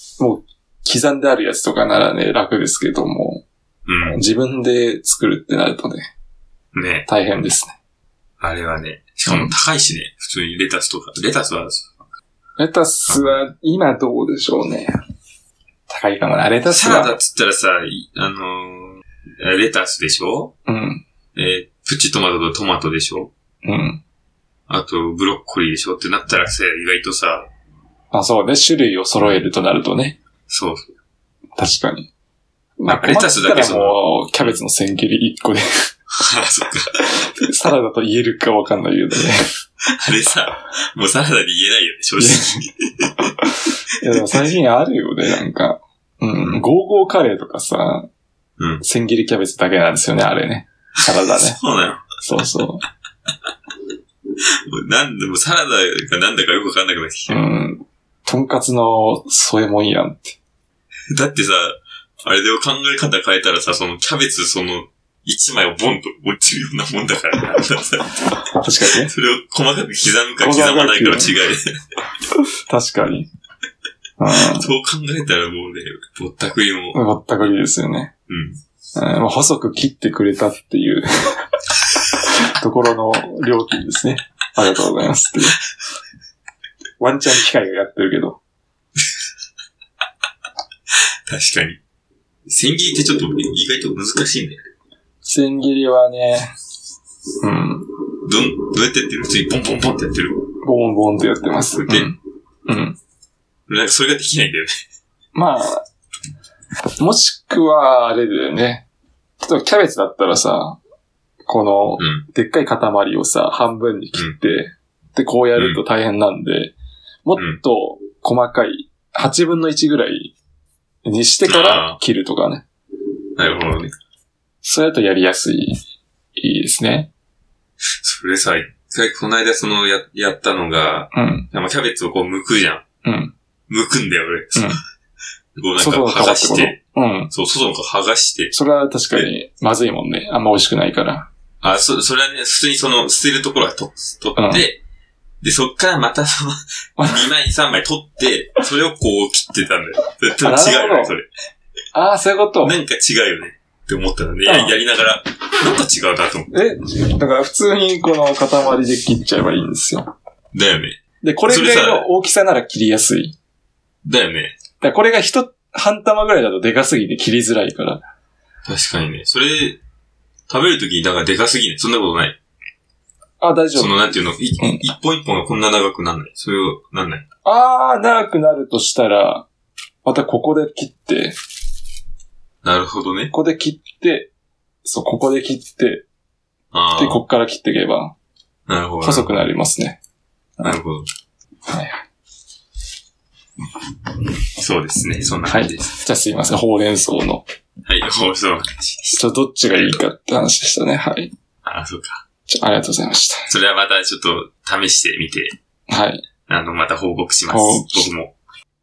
もう、刻んであるやつとかならね、楽ですけども、自分で作るってなるとね、うん。ね大変ですね。あれはね、しかも高いしね、普通にレタスとか、レタスは、レタスは、今どうでしょうね。高いかもな。レタスサラダはっ、つったらさ、いあのーレタスでしょうん、えープチトマトとトマトでしょうん。あと、ブロッコリーでしょってなったらさ、意外とさ、まあそうね、種類を揃えるとなるとね、そう、 確かに。まレタスだけ困ったらもう、キャベツの千切り1個で、 あそっか。サラダと言えるかわかんないけ どね。あれさ、もうサラダで言えないよね、正直。いや、でも最近あるよね、なんか。うん。ゴーゴーカレーとかさ、うん。千切りキャベツだけなんですよね、あれね。サラダ ね。そうなの。そうそもうなんでもサラダがなんだかよくわかんなくなってきう。てうる。ん。とんかつの添えもんやんって。だってさ、あれで考え方変えたらさ、そのキャベツその、一枚をボンと落ちるようなもんだから。 確かにね。それを細かく刻むか刻まないかの違い。確かに。そう考えたらもうね、ぼったくりも。うん。ぼったくりですよね。うん。うん、まあ細く切ってくれたって いう、ところの料金ですね。ありがとうございますっていう。ワンチャン機械がやってるけど。確かに。千切りってちょっと意外と難しいね。千切りはね、うん、どん、どうやってやってる普通にポンポンポンってやってるボンボンってやってます。でうん。うん。なんかそれができないんだよね。 まあ、もしくは、あれだよね。例えばキャベツだったらさ、この、うん。でっかい塊をさ、半分に切って、で、こうやると大変なんで、もっと細かい、8分の1ぐらいにしてから切るとかね。なるほどね。それだとやりやすい、いいですね。それさ、一回この間そのや、やったのが、うん、まあキャベツをこう剥くじゃん。うん、剥くんだよ、 俺。こうなん外のか剥皮がってしことて。うん。そう、外の皮剥がして。それは確かに、まずいもんね。あんま美味しくないから。あ、そ、それはね、普通にその、捨てるところは取っ取って、で、そっからまたそ の、2枚、3枚取って、それをこう切ってたんだよ。で多分違うよなるほどね、それ。ああ、そういうこと。なんか違うよね。って思ったので、やうんやりながら、なんか違うなと思っえ、だから普通にこの塊で切っちゃえばいいんですよ。て。だよね。で、これぐらいそれさの大きさなら切りやすい。だよね。だからこれが一、半玉ぐらいだとでかすぎて切りづらいから。確かにね。それ、食べるときに、だからでかすぎない。そんなことない。あ、大丈夫そ。の、なんていうの、いうん一本一本がこんな長くなんない。それを、なんない。あー、長くなるとしたら、またここで切って、なるほどね。ここで切って、そう、ここで切って、あで、あ。こっから切っていけば、なるほど。細くなりますね。なるほど。はいそうですね。そんな感じです。じゃあすいません、ほうれん草の。はい。放送。ちょっとどっちがいいかって話でしたね。はい。あ、そうか。じゃあありがとうございましそれはまたちょっと試してみて、た。はい。あの、また報告します報告。僕も。